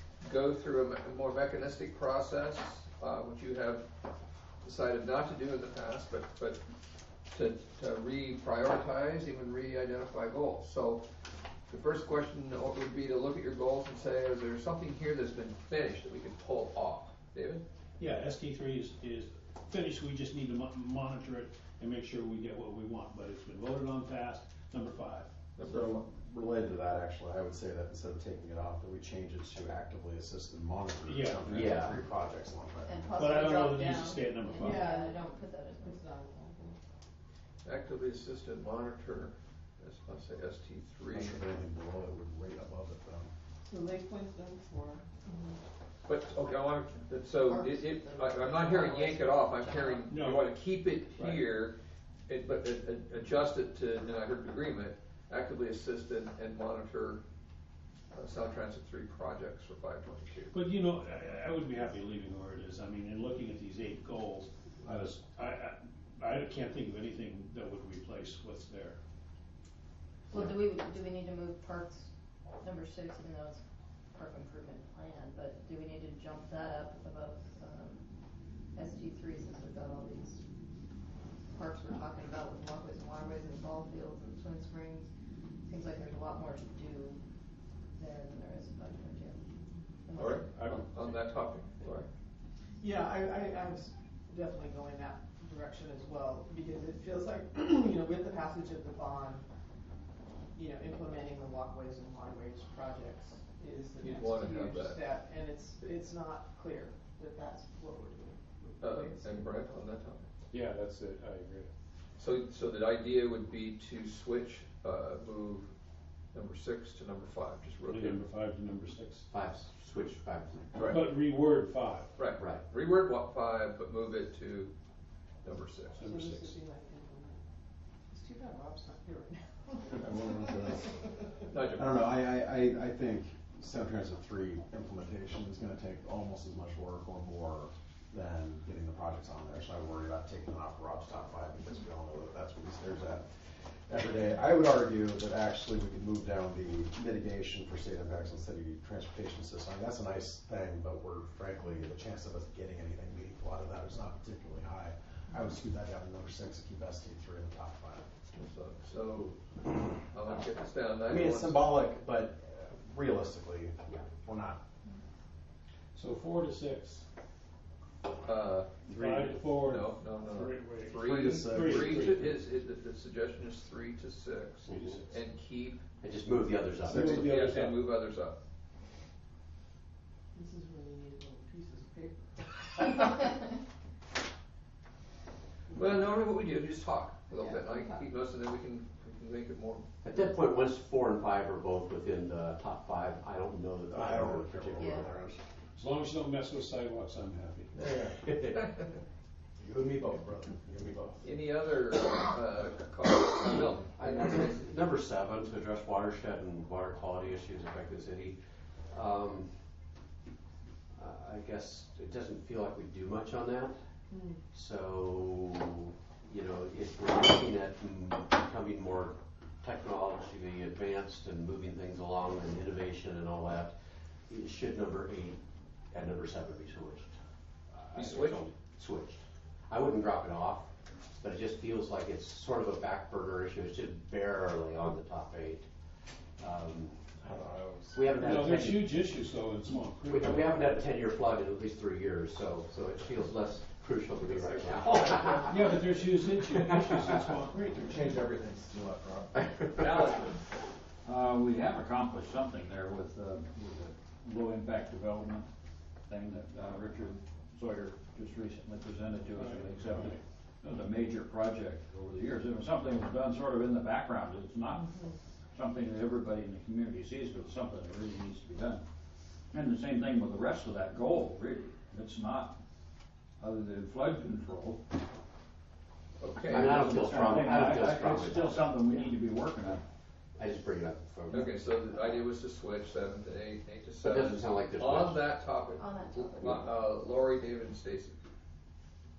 go through a me- a more mechanistic process, uh, which you have decided not to do in the past, but, but to, to reprioritize, even re-identify goals. So the first question would be to look at your goals and say, is there something here that's been finished that we can pull off? David? Yeah, ST three is, is finished, we just need to mo- monitor it and make sure we get what we want, but it's been voted on fast, number five. So related to that, actually, I would say that instead of taking it off, that we change it to actively assist and monitor. Yeah. something, Yeah. Three projects along that. And But I possibly don't know drop that it needs to down. stay at number five. Yeah, I don't put that as number five. Actively assisted monitor, let's not say ST I'm three. not sure if anything below it would rate above it though. So Lake Point's number four. But, okay, I want to, so it, it, I- I'm not hearing yank it off, I'm hearing, you No. want to keep it Right. here, it- but a- a- adjust it to, and I heard agreement, actively assist and, and monitor uh, Sound Transit three projects for five twenty-two. But you know, I, I would be happy leaving where it is, I mean, in looking at these eight goals, I was, I, I, I can't think of anything that would replace what's there. Well, do we, do we need to move parks, number six, even though it's park improvement plan, but do we need to jump that up above, um, SG three since we've got all these parks we're talking about with walkways and waterways and ball fields and swim springs? Seems like there's a lot more to do there than there is in five twenty-two. All right, I- Um, on- on that topic, all right. Yeah, I, I, I was definitely going that direction as well, because it feels like, you know, with the passage of the bond, you know, implementing the walkways and waterways projects is the You'd next wanna have huge that. step, and it's, it's not clear that that's what we're doing. with Uh, ways. and Brent on that topic. Yeah, that's it, I agree. So, so the idea would be to switch, uh, move number six to number five, just From rotate. Number five to number six, Five, switch five to six. Right. but reword five, Right, Right. reword what five, but move it to number six. So number this would six. be like implement. It's too bad Rob's not here right I wonder if that's- now. Nigel? I don't know, I, I, I, I think Sound Transit three implementation is gonna take almost as much work or more than getting the projects on there, so I worry about taking it off Rob's top five, because we all know that that's what he stares at every day. I would argue that actually we could move down the mitigation for state impacts on city transportation system, that's a nice thing, but we're frankly, the chance of us getting anything meaningful out of that is not particularly high. I would scoot that down to number six and keep ST three in the top five. So, so, I'm gonna get this down, I mean, ninety-one. it's symbolic, but uh, realistically, we're not. So four to six, Uh, five to four. no, no, no, no. wait. Three, Three to six. three Three. to, is, is, the- the suggestion is three to six, Three to six. and keep, I just moved the others up. Six. Move the others yeah, and up. move others up. This is where you need little pieces of paper. Well, normally what we do is just talk a little bit, Yeah, I can okay. keep most of them, we can, we can make it more, At that point, once four and five are both within the top five, I don't know that. I don't really care what Yeah. we're on. As long as you don't mess with sidewalks, I'm happy. You and me both, brother. You and me both. any other, uh, comments? Bill? I- I- Number seven, to address watershed and water quality issues affecting the city. Um, I I guess it doesn't feel like we do much on that. Hmm. So, you know, if we're looking at m- becoming more technologically advanced and moving things along and innovation and all that, it should number eight and number seven be switched? I- I Be switched? don't- Switched. I wouldn't drop it off, but it just feels like it's sort of a back burner issue. It's just barely on the top eight. Um, I don't know, I always- We haven't had. No, a there's ten- huge issues though in Swamp we, Creek. we haven't had a ten-year flood in at least three years, so, so it feels less crucial to me right now. Yeah, but there's huge issues, issues in Swamp Creek. We Change everything to do left, Rob. Alex? Uh, we have accomplished something there with, uh, with the low impact development thing that, uh, Richard Sawyer just recently presented to us and accepted. It was a major project over the years. It was something that was done sort of in the background. It's not something that everybody in the community sees, but it's something that really needs to be done. And the same thing with the rest of that goal, really. It's not, other than flood control. I mean, Okay, I don't feel strongly, I don't feel strongly. It's still about something we need to be working on. it. I just bring it up. for- okay, so the idea was to switch seven to eight, eight to That seven. doesn't sound like this. On much. that topic, On that topic. uh, Lori, David, and Stacy.